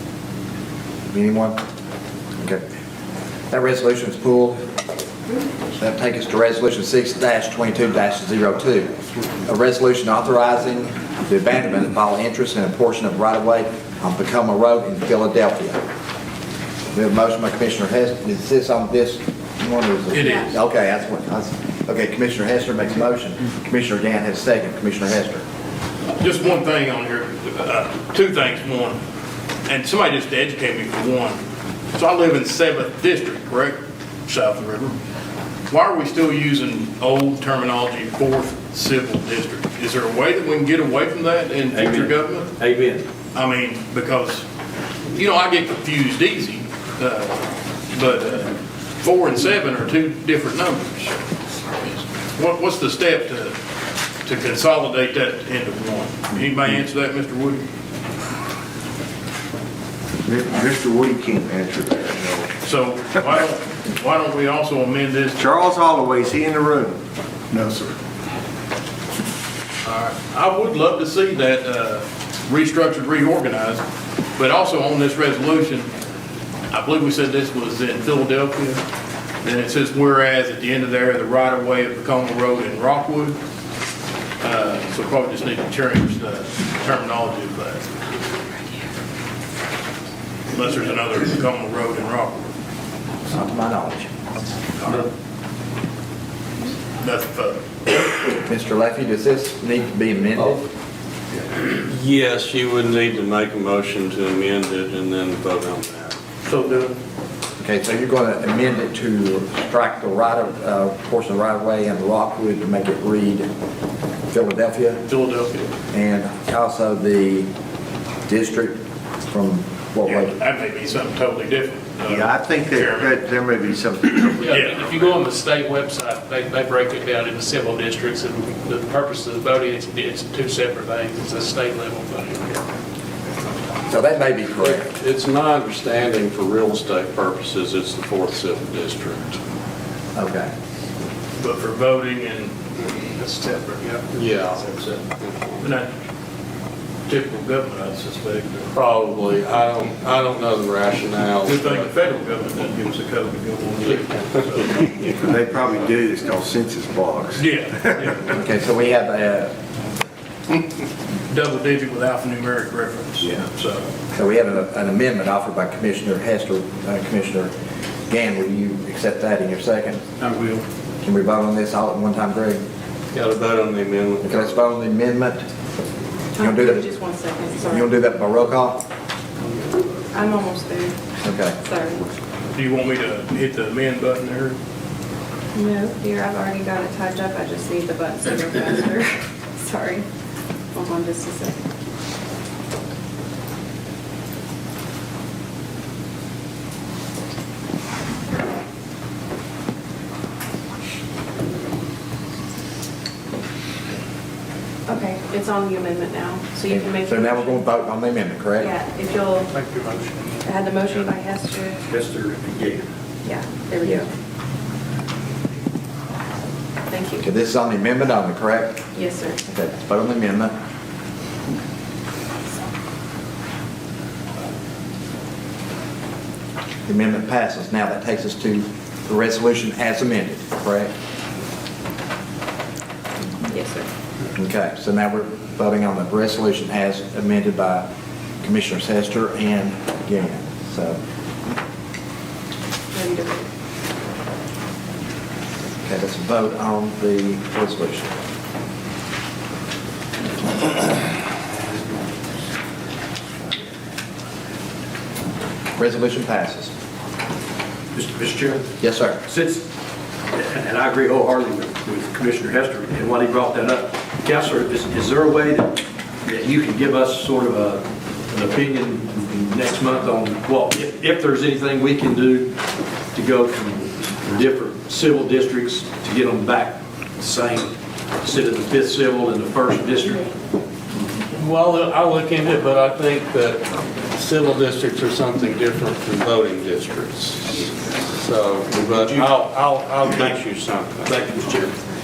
Anyone? Okay. That resolution is pulled. That'll take us to Resolution 6-22-02, a resolution authorizing the abandonment of all interest in a portion of right-of-way on Tacoma Road in Philadelphia. We have a motion by Commissioner Hess, is this on this one? or It is. Okay, that's what, that's- okay, Commissioner Hester makes a motion, Commissioner Dan has a second, Commissioner Hester. Just one thing on here, uh, two things, one, and somebody just educated me for one. So I live in Seventh District, correct, south of the river. Why are we still using old terminology, Fourth Civil District? Is there a way that we can get away from that in future Amen. government? Amen. I mean, because, you know, I get confused easy, uh, but uh, four and seven are two different numbers. What, what's the step to, to consolidate that into one? Anybody answer that, Mr. Wood? Mr. Woody can't answer that. So why don't, why don't we also amend this? Charles Holloway, is he in the room? No, sir. I would love to see that uh, restructured, reorganized, but also on this resolution, I believe we said this was in Philadelphia, then it says whereas at the end of there, the right-of-way of Tacoma Road in Rockwood. Uh, So probably just need to change the terminology of that. Unless there's another Tacoma Road in Rockwood, Not to my knowledge. nothing further. Mr. Leffey, does this need to be Oh. amended? Yes, you would need to make a motion to amend it and then vote on that. So do. Okay, so you're going to amend it to strike the right of, uh, portion of right-of-way and Rockwood to make it read Philadelphia, Philadelphia, and also the district from what yeah, way? that may be something totally different. uh, Yeah, I think that, Chairman. that there may be something. Yeah, if you go on the state website, they, they break it down into civil districts, and the purpose of the voting, it's, it's two separate things, it's a state level voting. So that may be correct. It's my understanding for real estate purposes, it's the fourth civil district. Okay. But for voting and It's separate, yeah. Yeah. not typical government, I suspect. or- Probably. I don't, I don't know the rationale. Good thing the federal government doesn't give us a code to go on. They probably do, it's called census blocks. Yeah, yeah, Okay, so we have a, double digit with alphanumeric reference. Yeah. So, so we have an- an amendment offered by Commissioner Hester, uh, Commissioner Gann, will you accept that in your second? I will. Can we vote on this all at one time, Greg? Got to vote on the amendment. Okay, let's vote on the amendment. You gonna do that, Just one second, you gonna sorry. do that by roll call? I'm almost there, Okay. sorry. Do you want me to hit the amend button there? No, here, I've already got it typed up, I just need the buttons to go faster. Sorry. Hold on just a second. Okay, it's on the amendment now, so you can make. So now we're going to vote on the amendment, correct? Yeah, if you'll, Make your motion. I had the motion by Hester. Mr. Gay. Yeah, there we go. Thank Okay, you. this is on the amendment only, correct? Yes, sir. Okay, let's vote on the amendment. The amendment passes. Now that takes us to the resolution as amended, correct? Yes, sir. Okay, so now we're voting on the resolution as amended by Commissioners Hester and Gann. So, Ready to vote. okay, let's vote on the resolution. Resolution passes. Mr. Mr. Chairman, Yes, sir. since, and I agree wholeheartedly with- with Commissioner Hester and why he brought that up, Counselor, is is there a way that that you can give us sort of a- an opinion next month on, well, if if there's anything we can do to go from different civil districts to get them back the same, instead of the fifth civil and the first district? Well, I'll look into it, but I think that civil districts are something different from voting districts. So, but I'll, I'll, I'll get you something. Thank you, Mr. Chairman.